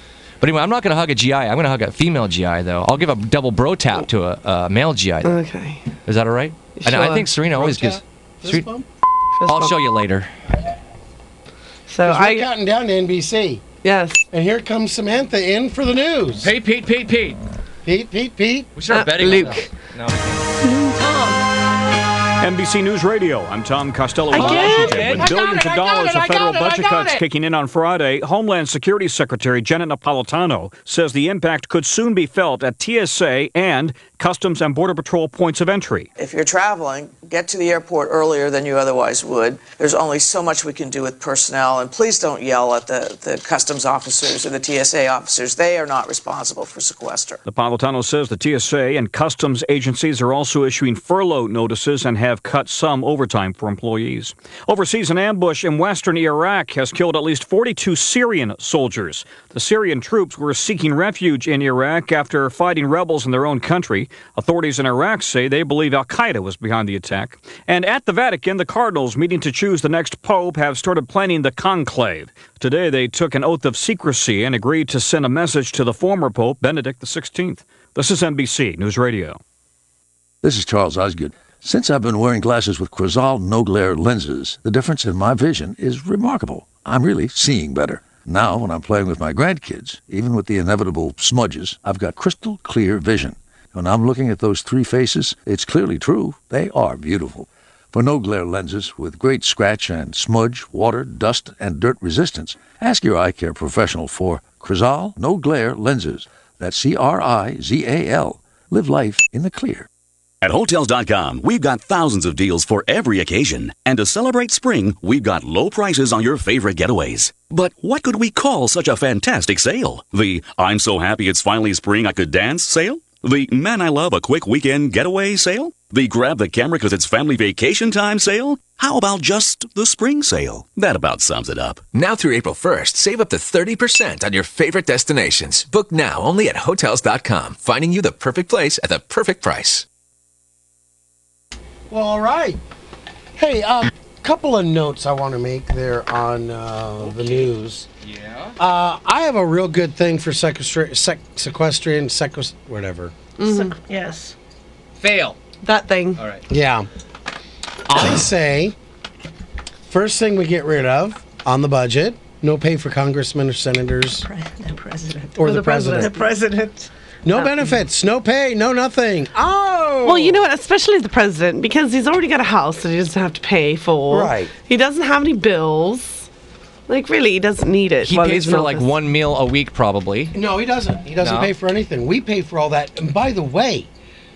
But anyway, I'm not going to hug a GI. I'm going to hug a female GI, though. I'll give a double bro tap to a, a male GI. Okay. Is that all right? And I Sure. think Serena always gives. Fist bump? Fist I'll bump. show you later. So We're I counting down to NBC. yes. And here comes Samantha in for the news. Hey, Pete, Pete, Pete. Pete, Pete, Pete. We should Uh, Luke. No. Tom. NBC News Radio. I'm Tom Costello. in I get Washington. it. I With got billions it, I of got dollars it, I of federal got it, I budget got cuts it. kicking in on Friday, Homeland Security Secretary Janet Napolitano says the impact could soon be felt at TSA and Customs and Border Patrol points of entry. If you're traveling, get to the airport earlier than you otherwise would. There's only so much we can do with personnel, and please don't yell at the, the customs officers or the TSA officers. They are not responsible for sequester. Napolitano says the TSA and customs agencies are also issuing furlough notices and have cut some overtime for employees. Overseas, an ambush in western Iraq has killed at least 42 Syrian soldiers. The Syrian troops were seeking refuge in Iraq after fighting rebels in their own country. Authorities in Iraq say they believe Al Qaeda was behind the attack. And at the Vatican, the cardinals meeting to choose the next pope have started planning the conclave. Today, they took an oath of secrecy and agreed to send a message to the former Pope, Benedict XVI. This is NBC News Radio. This is Charles Osgood. Since I've been wearing glasses with Crizal no glare lenses, the difference in my vision is remarkable. I'm really seeing better. Now, when I'm playing with my grandkids, even with the inevitable smudges, I've got crystal clear vision. When I'm looking at those three faces, it's clearly true. They are beautiful. For no glare lenses with great scratch and smudge, water, dust, and dirt resistance, ask your eye care professional for Crizal no glare lenses. That's C R I Z A L. Live life in the clear. At Hotels.com, we've got thousands of deals for every occasion. And to celebrate spring, we've got low prices on your favorite getaways. But what could we call such a fantastic sale? The I'm so happy it's finally spring I could dance sale? The man I love a quick weekend getaway sale? The grab the camera because it's family vacation time sale? How about just the spring sale? That about sums it up. Now through April 1st, save up to 30% on your favorite destinations. Book now only at Hotels.com, finding you the perfect place at the perfect price. Well, all right. Hey, a uh, couple of notes I want to make there on uh, the news. Yeah. Uh, I have a real good thing for sequestra- sec- sequestrian, sequest- whatever. yes. Fail. That thing. All right. Yeah. I say, first thing we get rid of on the budget, no pay for congressmen or senators. The president. Or Or the the president. The president. No benefits, no pay, no nothing. Oh. Well, you know what? Especially the president, because he's already got a house that he doesn't have to pay for. Right. He doesn't have any bills. Like, really, he doesn't need it. He while pays he's in for like office. one meal a week, probably. No, he doesn't. He doesn't No. pay for anything. We pay for all that. And by the way,